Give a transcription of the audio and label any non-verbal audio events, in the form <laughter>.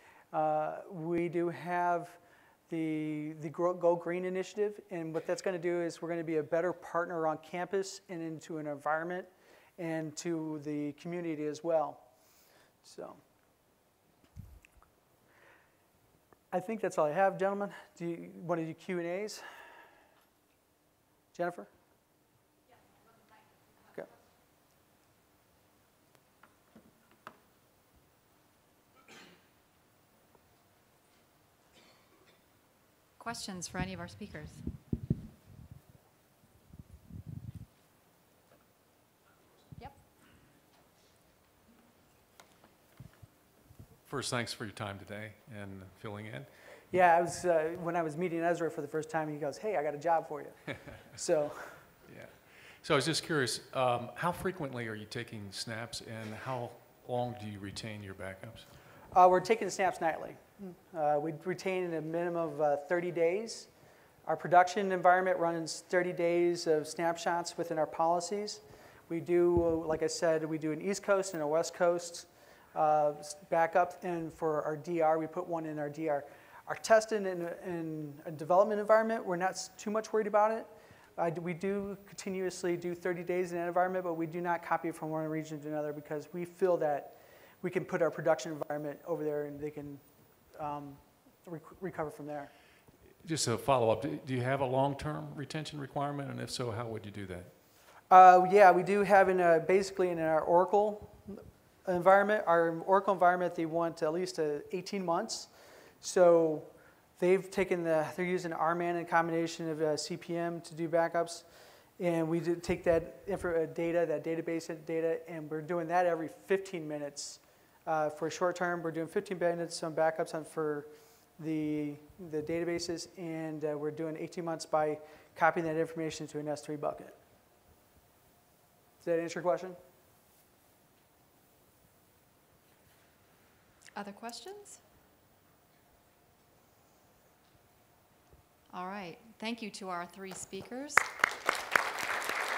Uh, we do have the, the Go Green initiative, and what that's going to do is we're going to be a better partner on campus and into an environment and to the community as well. So, I think that's all I have, gentlemen. Do you want to do Q and A's? Jennifer? Questions for any of our speakers? First, thanks for your time today and filling in. Yeah, I was uh, when I was meeting Ezra for the first time. He goes, "Hey, I got a job for you." <laughs> so, Yeah. So I was just curious, um, how frequently are you taking snaps and how long do you retain your backups? uh, we're taking snaps nightly. Uh, we retain a minimum of uh, 30 days. Our production environment runs 30 days of snapshots within our policies. We do, like I said, we do an East Coast and a West Coast uh, backup, and for our DR, we put one in our DR. Our testing in, in a development environment, we're not too much worried about it. I d we do continuously do 30 days in that environment, but we do not copy it from one region to another because we feel that we can put our production environment over there and they can um, rec- recover from there. Just a follow-up, do do you have a long-term retention requirement? And if so, how would you do that? Uh, yeah, we do have in a, basically in our Oracle environment, our Oracle environment, they want at least uh, 18 months. So they've taken the, they're using RMAN in combination of uh, CPM to do backups. And we take that info, uh, data, that database data, and we're doing that every 15 minutes. Uh, for short term, we're doing 15 minutes on backups on for the, the databases, and uh, we're doing 18 months by copying that information to an S3 bucket. Does that answer your question? Other questions? All right. Thank you to our three speakers.